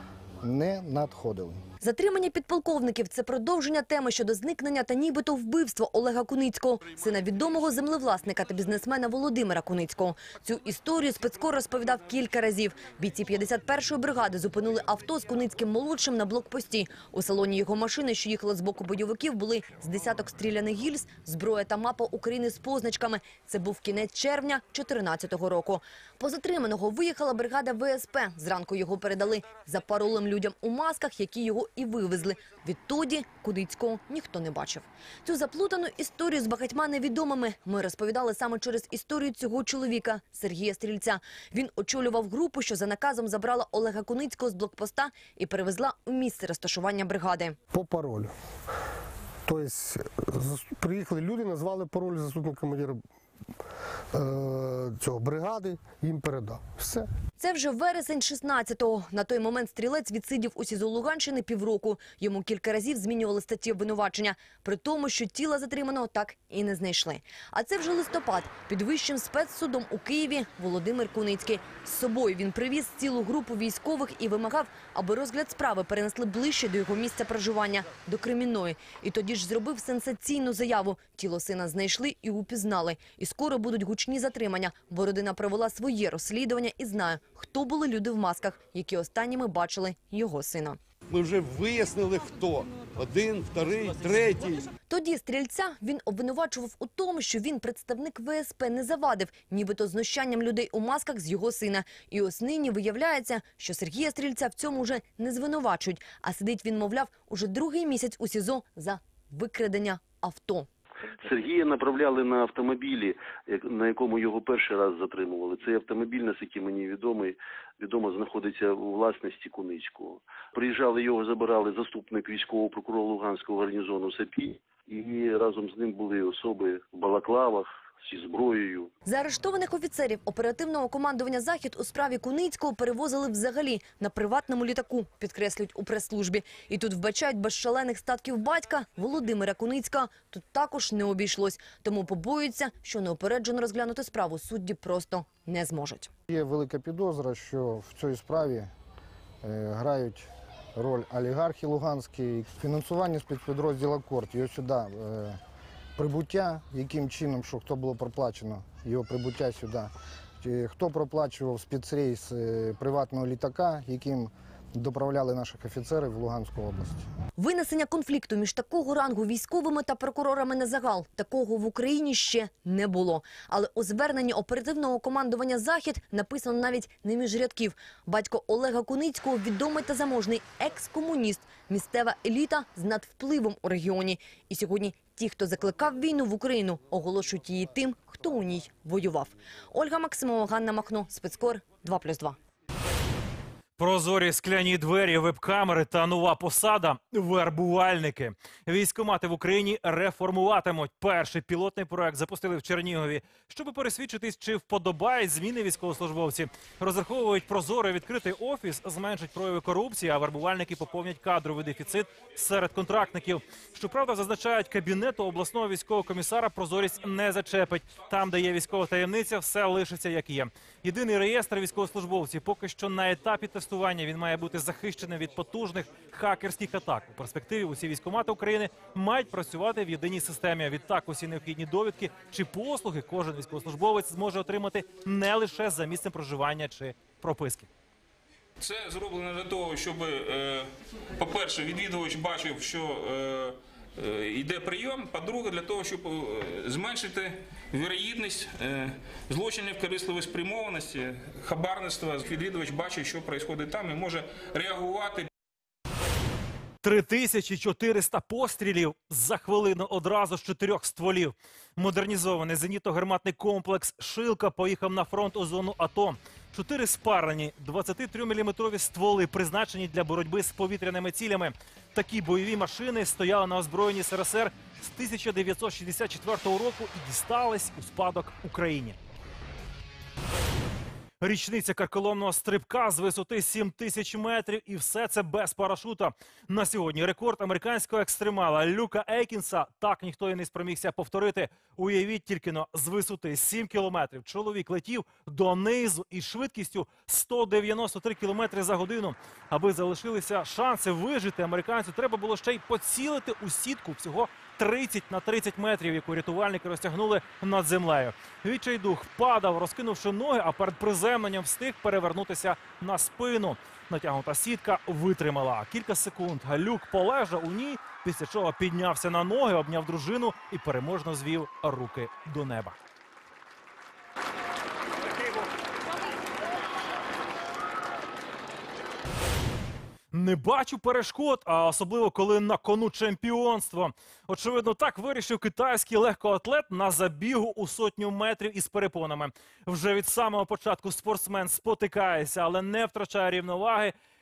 не надходили. Затримання підполковників – це продовження теми щодо зникнення та нібито вбивства Олега Куницького, сина відомого землевласника та бізнесмена Володимира Куницького. Цю історію спецкор розповідав кілька разів. Бійці 51-ї бригади зупинили авто з Куницьким молодшим на блокпості. У салоні його машини, що їхала з боку бойовиків, були з десяток стріляних гільз, зброя та мапа України з позначками. Це був кінець червня 14-го року. По затриманого виїхала бригада ВСП. Зранку його передали запаролим людям у масках, які його і вивезли. Відтоді Кудицького ніхто не бачив. Цю заплутану історію з багатьма невідомими ми розповідали саме через історію цього чоловіка Сергія Стрільця. Він очолював групу, що за наказом забрала Олега Куницького з блокпоста і перевезла у місце розташування бригади. по паролю. Тобто приїхали люди, назвали пароль заступник командира цього бригади, їм передав. Все. Це вже вересень 16-го. На той момент стрілець відсидів у СІЗО Луганщини півроку. Йому кілька разів змінювали статті обвинувачення, при тому, що тіла затриманого так і не знайшли. А це вже листопад. Під вищим спецсудом у Києві Володимир Куницький. З собою він привіз цілу групу військових і вимагав, аби розгляд справи перенесли ближче до його місця проживання, до Кремінної. І тоді ж зробив сенсаційну заяву. Тіло сина знайшли і упізнали. І скоро будуть гучні затримання, бо родина провела своє розслідування і знає, хто були люди в масках, які останніми бачили його сина. Ми вже вияснили, хто. Один, вторий, третій. Тоді стрільця він обвинувачував у тому, що він представник ВСП не завадив, нібито знущанням людей у масках з його сина. І ось нині виявляється, що Сергія Стрільця в цьому вже не звинувачують, а сидить він, мовляв, уже другий місяць у СІЗО за викрадення авто. Сергія направляли на автомобілі, на якому його перший раз затримували. Цей автомобіль, наскільки мені відомий, відомо знаходиться у власності Куницького. Приїжджали його, забирали заступник військового прокурора Луганського гарнізону САПІ, і разом з ним були особи в балаклавах зі зброєю. Заарештованих офіцерів оперативного командування «Захід» у справі Куницького перевозили взагалі на приватному літаку, підкреслюють у прес-службі. І тут вбачають без шалених статків батька Володимира Куницька. Тут також не обійшлось. Тому побоюються, що неупереджено розглянути справу судді просто не зможуть. Є велика підозра, що в цій справі е, грають роль олігархи луганські, фінансування спецпідрозділу «Корт». Його сюди е, прибуття, яким чином, що хто було проплачено, його прибуття сюди, хто проплачував спецрейс е, приватного літака, яким доправляли наших офіцерів в Луганську область. Винесення конфлікту між такого рангу військовими та прокурорами на загал такого в Україні ще не було. Але у зверненні оперативного командування Захід написано навіть не між рядків. Батько Олега Куницького відомий та заможний екс-комуніст, місцева еліта з надвпливом у регіоні. І сьогодні ті, хто закликав війну в Україну, оголошують її тим, хто у ній воював. Ольга Максимова, Ганна Махно, спецкор 2+,2. Прозорі скляні двері, веб-камери та нова посада вербувальники. Військомати в Україні реформуватимуть. Перший пілотний проект запустили в Чернігові, щоб пересвідчитись, чи вподобають зміни військовослужбовці. Розраховують прозорий відкритий офіс, зменшить прояви корупції, а вербувальники поповнять кадровий дефіцит серед контрактників. Щоправда, зазначають, кабінету обласного військового комісара прозорість не зачепить. Там, де є військова таємниця, все лишиться як є. Єдиний реєстр військовослужбовців поки що на етапі тестування він має бути захищений від потужних хакерських атак. У перспективі усі військомати України мають працювати в єдиній системі. Відтак усі необхідні довідки чи послуги кожен військовослужбовець зможе отримати не лише за місцем проживання чи прописки. Це зроблено для того, щоб, е, по-перше, відвідувач бачив, що е, йде прийом. По-друге, для того, щоб е, зменшити вірогідність е, злочинів корисливої спрямованості, хабарництва. Відвідувач бачить, що відбувається там, і може реагувати 3400 пострілів за хвилину одразу з чотирьох стволів. Модернізований зенітно-гарматний комплекс Шилка поїхав на фронт у зону АТО. Чотири спарені 23-мм стволи, призначені для боротьби з повітряними цілями. Такі бойові машини стояли на озброєнні СРСР з 1964 року і дістались у спадок Україні. Річниця карколомного стрибка з висоти 7 тисяч метрів, і все це без парашута. На сьогодні рекорд американського екстремала Люка Ейкінса так ніхто і не спромігся повторити. Уявіть тільки но з висоти 7 кілометрів. Чоловік летів донизу із швидкістю 193 кілометри за годину. Аби залишилися шанси вижити американцю, треба було ще й поцілити у сітку всього 30 на 30 метрів, яку рятувальники розтягнули над землею. Відчайдух падав, розкинувши ноги, а перед приземленням встиг перевернутися на спину. Натягнута сітка витримала. Кілька секунд Люк полежав у ній, після чого піднявся на ноги, обняв дружину і переможно звів руки до неба. Не бачу перешкод, а особливо коли на кону чемпіонство. Очевидно, так вирішив китайський легкоатлет на забігу у сотню метрів із перепонами. Вже від самого початку спортсмен спотикається, але не втрачає рівноваги.